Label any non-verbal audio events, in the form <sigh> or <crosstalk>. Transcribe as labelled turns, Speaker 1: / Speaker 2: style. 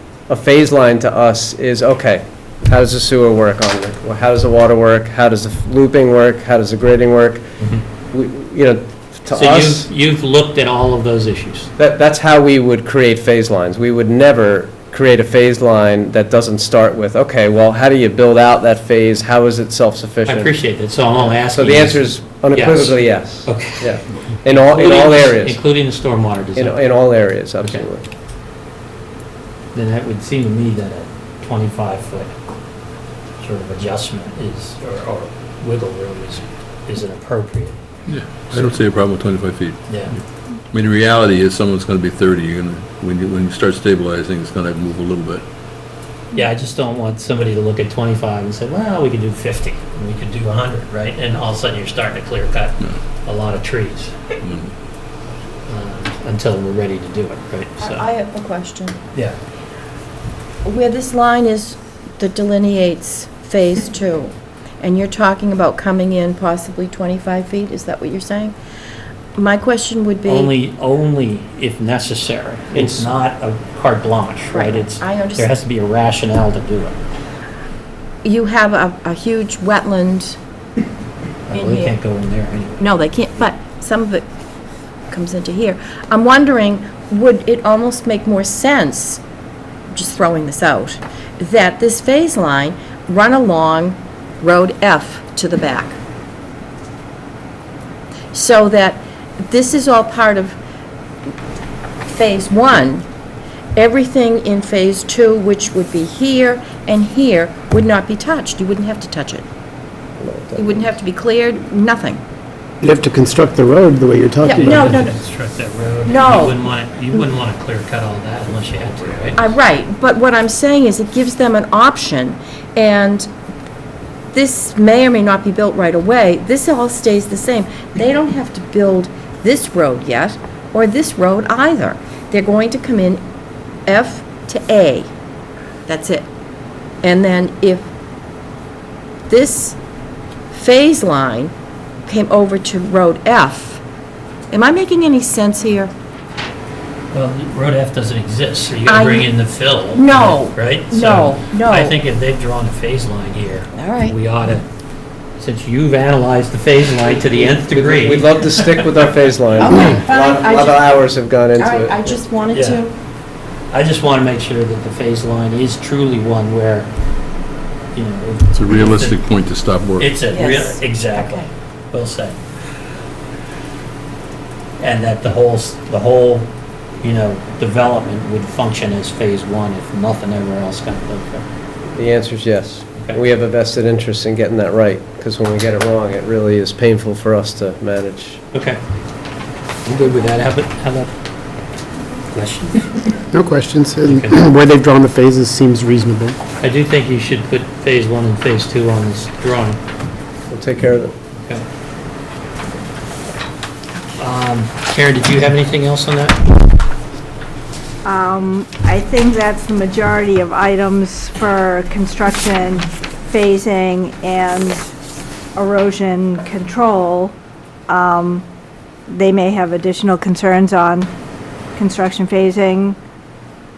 Speaker 1: A phase line to us is, okay, how does the sewer work on it? Well, How does the water work? How does the looping work? How does the grading work? We, you know, Mm-hmm. to
Speaker 2: So
Speaker 1: us,
Speaker 2: you've, you've looked at all of those issues?
Speaker 1: that, that's how we would create phase lines. We would never create a phase line that doesn't start with, okay, well, how do you build out that phase? How is it
Speaker 2: I
Speaker 1: self-sufficient?
Speaker 2: appreciate that, so I'm all
Speaker 1: So
Speaker 2: asking.
Speaker 1: the answer is unequivocally yes.
Speaker 2: Okay.
Speaker 1: Yeah, in all, in all areas,
Speaker 2: Including the stormwater
Speaker 1: in,
Speaker 2: design.
Speaker 1: in all areas, absolutely.
Speaker 2: Then that would seem to me that a 25-foot sort of adjustment is, or- or wiggle room is, is inappropriate.
Speaker 3: Yeah, I don't see a problem with 25 feet.
Speaker 2: Yeah.
Speaker 3: I mean, the reality is someone's going to be 30, you're going to, when you, when you start stabilizing, it's going to move a little bit.
Speaker 2: Yeah, I just don't want somebody to look at 25 and say, well, we could do 50, and we could do 100, right? And all of a sudden, you're starting to clear cut
Speaker 3: No.
Speaker 2: a lot of trees
Speaker 3: Mm.
Speaker 2: um, until we're ready to do it, right?
Speaker 4: I I
Speaker 2: So,
Speaker 4: have a question.
Speaker 2: yeah.
Speaker 4: Where this line is that delineates Phase Two, and you're talking about coming in possibly 25 feet, is that what you're saying? My question would be...
Speaker 2: Only, only if necessary. It's
Speaker 1: It's-
Speaker 2: not a carte blanche, right?
Speaker 4: Right,
Speaker 2: It's,
Speaker 4: I understand.
Speaker 2: there has to be a rationale to do it.
Speaker 4: You have a a huge wetland,
Speaker 2: Well,
Speaker 4: In
Speaker 2: We
Speaker 4: here.
Speaker 2: can't go in there anyway.
Speaker 4: no, they can't, but some of it comes into here. I'm wondering, would it almost make more sense, just throwing this out, that this phase line run along Road F to the back? so that this is all part of Phase 1. Everything in Phase 2, which would be here and here, would not be touched. You wouldn't have to touch it. It wouldn't have to be cleared, nothing.
Speaker 5: You'd have to construct the road the way you're talking
Speaker 4: Yeah,
Speaker 5: about.
Speaker 4: no, no, no.
Speaker 2: Construct that road. and
Speaker 4: No.
Speaker 2: You wouldn't want, you wouldn't want to clear cut all that unless you had to, right?
Speaker 4: I'm right, but what I'm saying is it gives them an option, and this may or may not be built right away. This all stays the same. They don't have to build this road yet, or this road either. They're going to come in F to A. That's it. And then if this phase line came over to Road F, am I making any sense here?
Speaker 2: Well, Road F doesn't exist, so you gotta
Speaker 4: I-
Speaker 2: bring in the fill.
Speaker 4: No,
Speaker 2: Right? So,
Speaker 4: no, no.
Speaker 2: I think if they've drawn a phase line here.
Speaker 4: All right.
Speaker 2: We ought to, since you've analyzed the phase line to the nth degree.
Speaker 1: We'd love to stick with our phase line.
Speaker 4: Okay,
Speaker 1: A lot,
Speaker 4: fine, I
Speaker 1: a lot of
Speaker 4: ju-
Speaker 1: hours have gone
Speaker 4: All right,
Speaker 1: into
Speaker 4: I
Speaker 1: it.
Speaker 4: just wanted
Speaker 2: Yeah.
Speaker 4: to...
Speaker 2: I just want to make sure that the phase line is truly one where, you know. if-
Speaker 3: It's a realistic point to stop work.
Speaker 2: It's a real,
Speaker 4: Yes.
Speaker 2: exactly,
Speaker 4: Okay.
Speaker 2: well said. And that the whole, s- the whole, you know, development would function as phase one if nothing ever else got built up.
Speaker 1: The answer is yes.
Speaker 2: Okay.
Speaker 1: We have a vested interest in getting that right, because when we get it wrong, it really is painful for us to manage.
Speaker 2: Okay. I'm good with that. How about, how about questions?
Speaker 5: No questions, and <clears throat>
Speaker 2: Okay.
Speaker 5: where they've drawn the phases seems reasonable.
Speaker 2: I do think you should put phase one and phase two on this drawing.
Speaker 1: We'll take care of it.
Speaker 2: Okay. Um, Karen, did you have anything else on that?
Speaker 6: Um, I think that's the majority of items for construction, phasing, and erosion control. Um, They may have additional concerns on construction phasing.